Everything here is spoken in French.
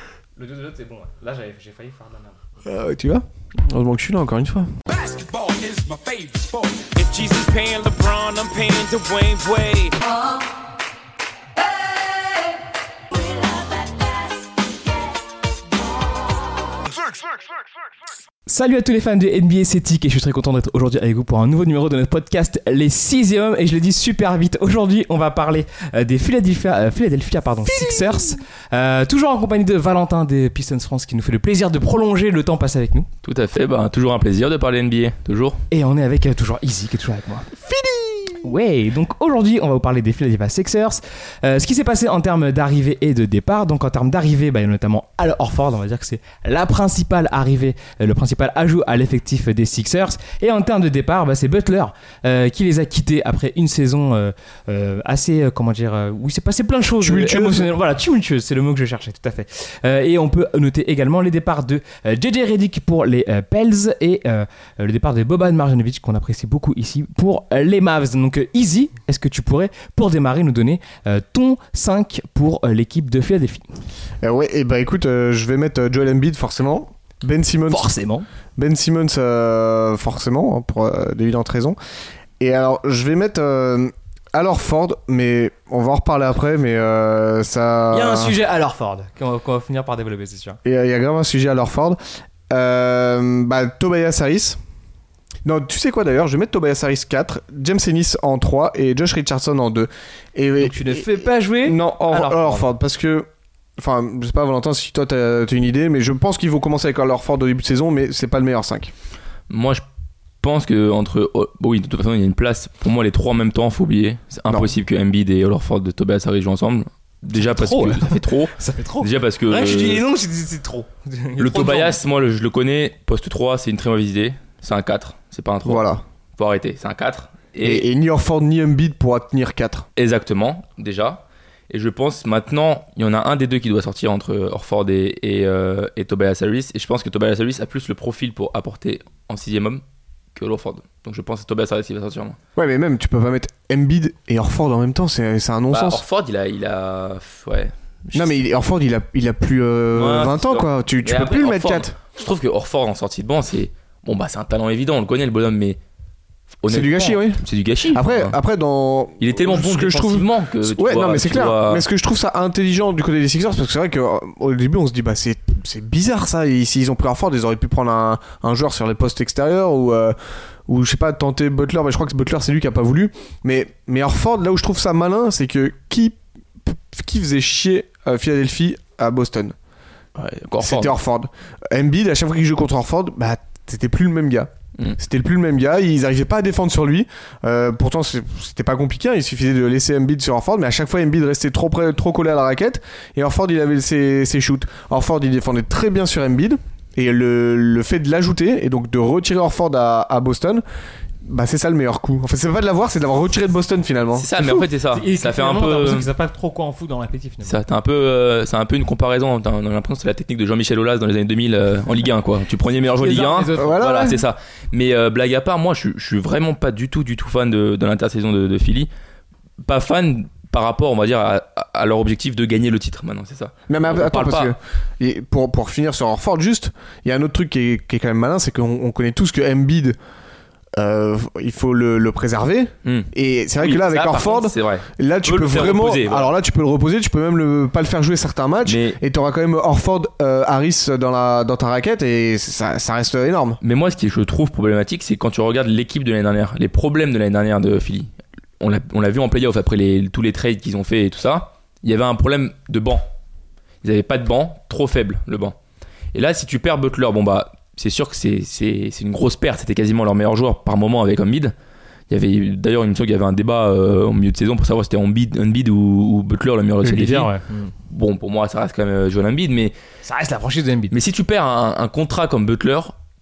Le 2 de l'autre, c'est bon. ouais. Là, j'avais- j'ai failli faire de la merde. Ah ouais, tu vois Heureusement que je suis là encore une fois. Basketball is my favorite sport. If Jesus paying LeBron, I'm paying Dwayne Wade. Salut à tous les fans de NBA Celtic et je suis très content d'être aujourd'hui avec vous pour un nouveau numéro de notre podcast Les Sixièmes et je le dis super vite. Aujourd'hui, on va parler euh, des Philadelphia, euh, Philadelphia pardon, Sixers, Euh, toujours en compagnie de Valentin des Pistons France qui nous fait le plaisir de prolonger le temps passé avec nous. Tout à fait, bah, toujours un plaisir de parler NBA, toujours. Et on est avec toujours Easy qui est toujours avec moi. Ouais, donc aujourd'hui on va vous parler des Philadelphia Sixers. Euh, ce qui s'est passé en termes d'arrivée et de départ. Donc en termes d'arrivée, bah, il y a notamment Al Horford, on va dire que c'est la principale arrivée, euh, le principal ajout à l'effectif des Sixers. Et en termes de départ, bah, c'est Butler euh, qui les a quittés après une saison euh, assez, comment dire, où il s'est passé plein de choses Tumultueuse. Voilà, tumultueuse, c'est le mot que je cherchais, tout à fait. Et on peut noter également les départs de JJ Redick pour les Pels et le départ de Boban Marjanovic qu'on apprécie beaucoup ici pour les Mavs. Donc euh, Easy, est-ce que tu pourrais pour démarrer nous donner euh, ton 5 pour euh, l'équipe de Philadelphie? Ouais, et bah écoute, euh, je vais mettre Joel Embiid forcément. Ben Simmons. Forcément. Ben Simmons forcément, hein, pour d'évidentes raisons. Et alors, je vais mettre euh, Al Horford, mais on va en reparler après, mais euh, ça... Il y a un sujet à Ford qu'on va, finir par développer, c'est sûr. Il y, a- grave un sujet à Lorford. Euh, bah, Tobias Harris. Non, tu sais quoi d'ailleurs Je vais mettre Tobias Harris 4, James Ennis en 3 et Josh Richardson en 2. Et, Donc tu ne et- fais pas jouer Non. Horford, parce que. Enfin, je sais pas, Valentin, si toi t'as une idée, mais je pense qu'il faut commencer avec Al Horford au début de saison, mais c'est pas le meilleur 5. Moi, je pense que entre. oh, oui, de toute façon, il y a une place. Pour moi, les trois en même temps, faut oublier. C'est impossible que Embiid et Horford de Tobias Harris jouent ensemble. Déjà parce trop, que. là. Ça fait trop. Ça fait trop. Déjà parce que. Ouais, je dis euh, non, je dis c'est trop. Il y a le trop de Tobias, moi, le- je le connais. Poste 3, c'est une très mauvaise idée. C'est un 4. C'est pas un 3. Voilà. Faut arrêter. C'est un 4. Et, Et, et ni Horford ni Embiid pourra tenir 4. Exactement, déjà. Et je pense maintenant, il y en a un des deux qui doit sortir entre Orford et, et, euh, et Tobias Harris. Et je pense que Tobias Harris a plus le profil pour apporter en sixième homme que Orford. Donc je pense que Tobias Harris qui va sortir. moi. Ouais, mais même, tu peux pas mettre Embiid et Horford en même temps, c'est c'est un Bah, non-sens. Orford, il a, il a, ouais. Je non, mais il- Horford, il a, il a plus euh, Ouais, 20 c'est ans, quoi. Tu, tu peux après, plus le mettre Horford, 4. Je trouve que Orford en sortie de banc, c'est bon bah c'est un talent évident, on le connaît le bonhomme, mais C'est du gâchis, oui. C'est du gâchis. Après, après dans. il est tellement bon ce que je trouve. que Ouais, vois, non, mais c'est clair. vois- Mais ce que je trouve ça intelligent du côté des Sixers, parce que c'est vrai qu'au début, on se dit, bah, c'est bizarre ça. Et S'ils ont pris Horford, ils auraient pu prendre un, un joueur sur les postes extérieurs ou. euh, ou je sais pas, tenter Butler, mais je crois que Butler c'est lui qui a pas voulu. Mais, mais Horford, là où je trouve ça malin, c'est que qui, qui faisait chier euh, Philadelphie à Boston? Ouais, Orford. C'était Horford. Embiid, à chaque fois qu'il joue contre Horford, bah, c'était plus le même gars. Mm. C'était plus le même gars, ils arrivaient pas à défendre sur lui. Euh, pourtant, c'était pas compliqué, hein, il suffisait de laisser Embiid sur Horford, mais à chaque fois, Embiid restait trop, près, trop collé à la raquette et Horford, il avait ses, ses shoots. Horford, il défendait très bien sur Embiid et le, le fait de l'ajouter et donc de retirer Horford à, à Boston, bah, c'est ça le meilleur coup. En fait, c'est pas de l'avoir, c'est de l'avoir retiré de Boston finalement. C'est ça, mais en fait c'est ça. Et Ça fait un peu. qu'ils savent pas trop quoi en foutre dans l'appétit finalement. Ça, t'as un peu, euh, c'est un peu une comparaison. T'as- On a l'impression que c'est la technique de Jean-Michel Aulas dans les années 2000 euh, en Ligue 1, quoi. Tu prenais les meilleurs joueurs de Ligue uns 1. les autres. Voilà, Voilà, ouais. c'est ça. Mais euh, blague à part, moi, je, suis- je suis vraiment pas du tout, du tout fan de, de l'intersaison de, de Philly. Pas fan par rapport, on va dire, à, à leur objectif de gagner le titre. Maintenant, c'est ça. Mais On attends parce pas. que et pour, pour finir sur Horford juste, il y a un autre truc qui est, qui est quand même malin, c'est qu'on on connaît tous que Embiid euh, il faut le, le préserver Hmm. et c'est vrai Oui, que là avec ça, contre, c'est vrai. là tu peux vraiment reposer, voilà. alors là tu peux le reposer tu peux même le, pas le faire jouer certains matchs Mais, et t'auras quand même Horford euh, Harris dans, la, dans ta raquette et ça, ça reste énorme mais moi, ce qui je trouve problématique, c'est quand tu regardes l'équipe de l'année dernière, les problèmes de l'année dernière de Philly. On l'a, on l'a vu en playoff après les, tous les trades qu'ils ont fait et tout ça. Il y avait un problème de banc. Ils n'avaient pas de banc, trop faible le banc. Et là, si tu perds Butler, bon bah, c'est sûr que c'est, c'est, c'est une grosse perte. C'était quasiment leur meilleur joueur par moment avec Embiid. Il y avait d'ailleurs, il me semble qu'il y avait un débat euh, au milieu de saison pour savoir si c'était Embiid, Embiid ou, ou Butler le meilleur de cette ouais. Mm. Bon, pour moi, ça reste quand même euh, Joel Embiid, mais Ça reste la franchise de Embiid. mais si tu perds un, un contrat comme Butler,